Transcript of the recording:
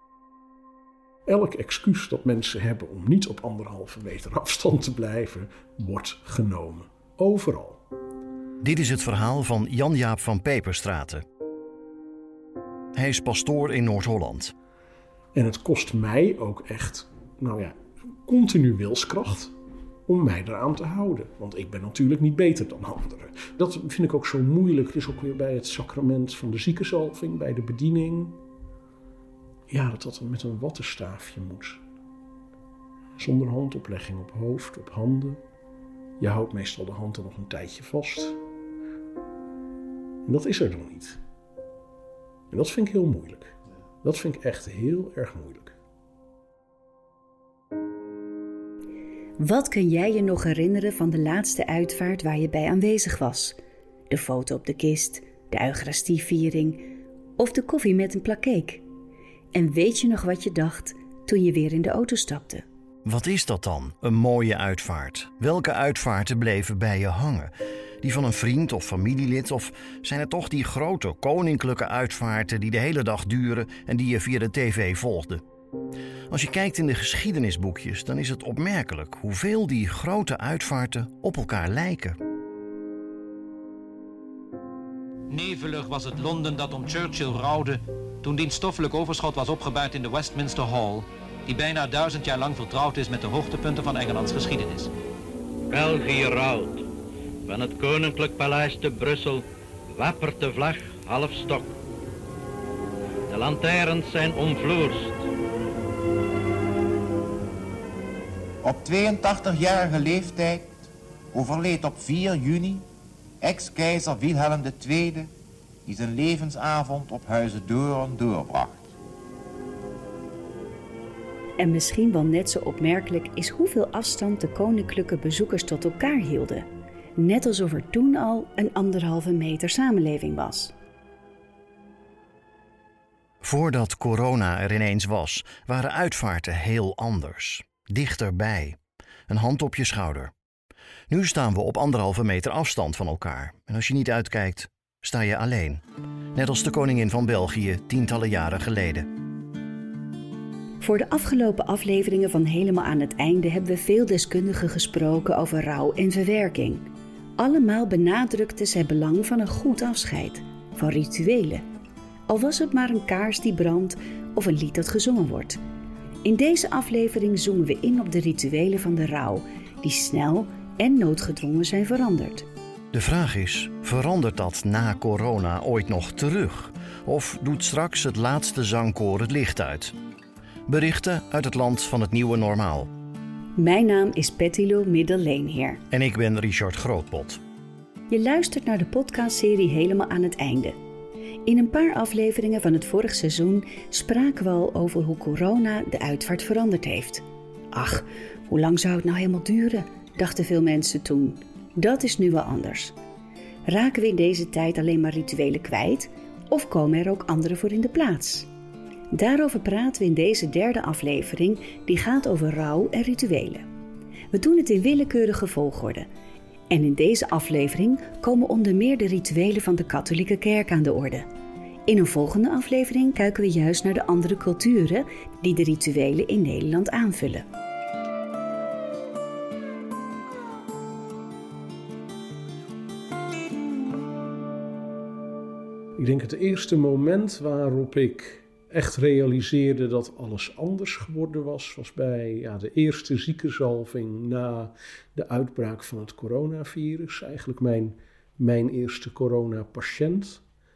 Elk excuus dat mensen hebben om niet op anderhalve meter afstand te blijven, wordt genomen. Overal. Dit is het verhaal van Jan-Jaap van Peperstraten. Hij is pastoor in Noord-Holland. En het kost mij ook echt, nou ja, continu wilskracht om mij eraan te houden. Want ik ben natuurlijk niet beter dan anderen. Dat vind ik ook zo moeilijk. Dus ook weer bij het sacrament van de ziekenzalving, bij de bediening. Ja, dat dat met een wattenstaafje moet. Zonder handoplegging op hoofd, op handen. Je houdt meestal de handen nog een tijdje vast. En dat is er dan niet. En dat vind ik heel moeilijk. Dat vind ik echt heel erg moeilijk. Wat kun jij je nog herinneren van de laatste uitvaart waar je bij aanwezig was? De foto op de kist, de Eucharistieviering of de koffie met een plakkeek? En weet je nog wat je dacht toen je weer in de auto stapte? Wat is dat dan, een mooie uitvaart? Welke uitvaarten bleven bij je hangen? Die van een vriend of familielid? Of zijn het toch die grote koninklijke uitvaarten die de hele dag duren en die je via de tv volgde? Als je kijkt in de geschiedenisboekjes, dan is het opmerkelijk hoeveel die grote uitvaarten op elkaar lijken. Nevelig was het Londen dat om Churchill rouwde toen die stoffelijk overschot was opgebaard in de Westminster Hall, die bijna duizend jaar lang vertrouwd is met de hoogtepunten van Engelands geschiedenis. België rouwt. Van het Koninklijk Paleis te Brussel wappert de vlag half stok. De lantaarns zijn omvloerst. Op 82-jarige leeftijd overleed op 4 juni ex-keizer Wilhelm II, die zijn levensavond op Huizen Doorn doorbracht. En misschien wel net zo opmerkelijk is hoeveel afstand de koninklijke bezoekers tot elkaar hielden. Net alsof er toen al een anderhalve meter samenleving was. Voordat corona er ineens was, waren uitvaarten heel anders. Dichterbij. Een hand op je schouder. Nu staan we op anderhalve meter afstand van elkaar. En als je niet uitkijkt, sta je alleen. Net als de koningin van België tientallen jaren geleden. Voor de afgelopen afleveringen van Helemaal aan het einde hebben we veel deskundigen gesproken over rouw en verwerking. Allemaal benadrukten zij belang van een goed afscheid, van rituelen. Al was het maar een kaars die brandt of een lied dat gezongen wordt. In deze aflevering zoomen we in op de rituelen van de rouw, die snel en noodgedwongen zijn veranderd. De vraag is: verandert dat na corona ooit nog terug? Of doet straks het laatste zangkoor het licht uit? Berichten uit het land van het nieuwe normaal. Mijn naam is Pettilo Middelleenheer. En ik ben Richard Grootpot. Je luistert naar de podcastserie Helemaal aan het einde. In een paar afleveringen van het vorig seizoen spraken we al over hoe corona de uitvaart veranderd heeft. Ach, hoe lang zou het nou helemaal duren? dachten veel mensen toen. Dat is nu wel anders. Raken we in deze tijd alleen maar rituelen kwijt of komen er ook andere voor in de plaats? Daarover praten we in deze derde aflevering, die gaat over rouw en rituelen. We doen het in willekeurige volgorde. En in deze aflevering komen onder meer de rituelen van de katholieke kerk aan de orde. In een volgende aflevering kijken we juist naar de andere culturen die de rituelen in Nederland aanvullen. Ik denk het eerste moment waarop ik echt realiseerde dat alles anders geworden was, was bij ja, de eerste ziekenzalving na de uitbraak van het coronavirus. Eigenlijk mijn, mijn eerste coronapatiënt